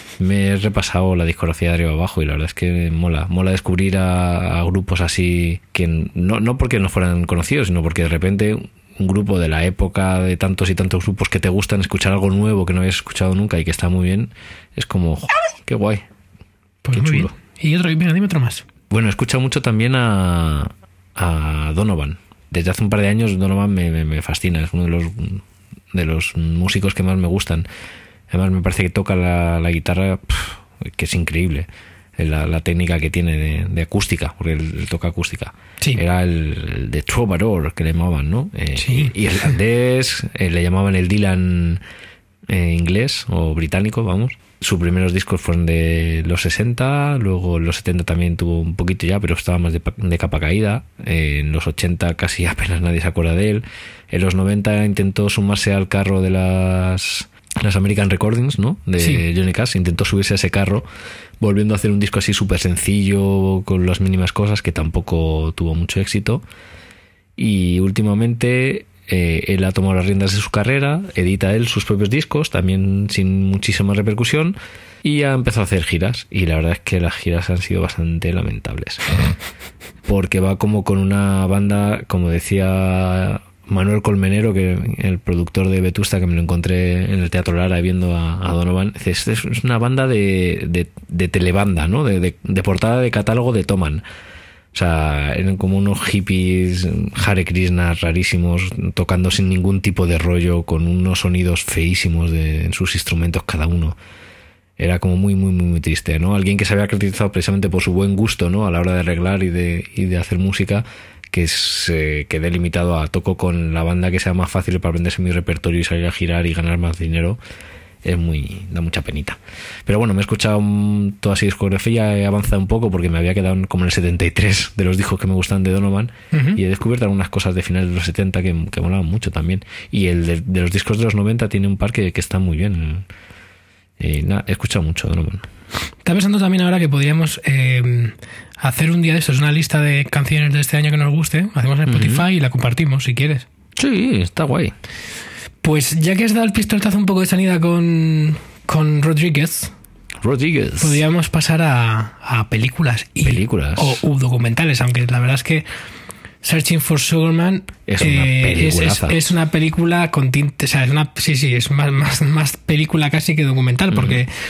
Me he repasado la discografía de arriba abajo y la verdad es que mola. Mola descubrir a, a grupos así que n- no, no porque no fueran conocidos, sino porque de repente un grupo de la época de tantos y tantos grupos que te gustan, escuchar algo nuevo que no habías escuchado nunca y que está muy bien, es como, "Jo, qué guay. pues Qué muy bien. chulo. Y otro, venga, dime otro más. Bueno, escucha mucho también a, a Donovan. Desde hace un par de años Donovan me, me- me fascina, es uno de los, de los músicos que más me gustan. Además me parece que toca la, la guitarra, pf, que es increíble, la, la técnica que tiene de, de acústica, porque él, él toca acústica. Sí. Era el, el de Troubadour, que le llamaban, ¿no? Eh, Sí. Irlandés, eh, le llamaban el Dylan eh, inglés o británico, vamos. Sus primeros discos fueron de los 60, luego en los 70 también tuvo un poquito ya, pero estaba más de, pa- de capa caída. Eh, en los 80 casi apenas nadie se acuerda de él. En los 90 intentó sumarse al carro de las, las American Recordings, ¿no? De Sí. Johnny Cash, intentó subirse a ese carro, volviendo a hacer un disco así súper sencillo, con las mínimas cosas, que tampoco tuvo mucho éxito. Y últimamente eh, él ha tomado las riendas de su carrera, edita él sus propios discos, también sin muchísima repercusión, y ha empezado a hacer giras. Y la verdad es que las giras han sido bastante lamentables. Porque va como con una banda, como decía Manuel Colmenero, que el productor de Vetusta, que me lo encontré en el Teatro Lara viendo a, a Donovan, dice, "Este "Es- es una banda de, de- de telebanda, ¿no? De, de- de portada de catálogo de Toman. O sea, eran como unos hippies, Hare Krishnas rarísimos, tocando sin ningún tipo de rollo, con unos sonidos feísimos de, en sus instrumentos cada uno. Era como muy, muy, muy, muy triste, ¿no? Alguien que se había caracterizado precisamente por su buen gusto, ¿no? A la hora de arreglar y de, y de hacer música, que se quedé limitado a toco con la banda que sea más fácil para aprenderse mi repertorio y salir a girar y ganar más dinero. Es muy, da mucha penita. Pero bueno, me he escuchado mm, toda su discografía, he avanzado un poco porque me había quedado en- como en el 73 de los discos que me gustan de Donovan Ujú. y he descubierto algunas cosas de finales de los 70 que, que molaban mucho también. Y el de, de los discos de los 90 tiene un par que, que está muy bien. Eh, nada, he escuchado mucho Donovan. Estaba pensando también ahora que podríamos eh, hacer un día de estos, una lista de canciones de este año que nos guste. Hacemos en Spotify y la compartimos si quieres. Sí, está guay. Pues ya que has dado el pistoletazo un poco de salida con, con Rodríguez, Rodríguez. podríamos pasar a, a películas. Y, Películas. O u documentales, aunque la verdad es que Searching for Sugar Man Es una es, es- peliculaza. es una película con tinte. O sea, es una, sí, sí, es más, más, más película casi que documental, porque,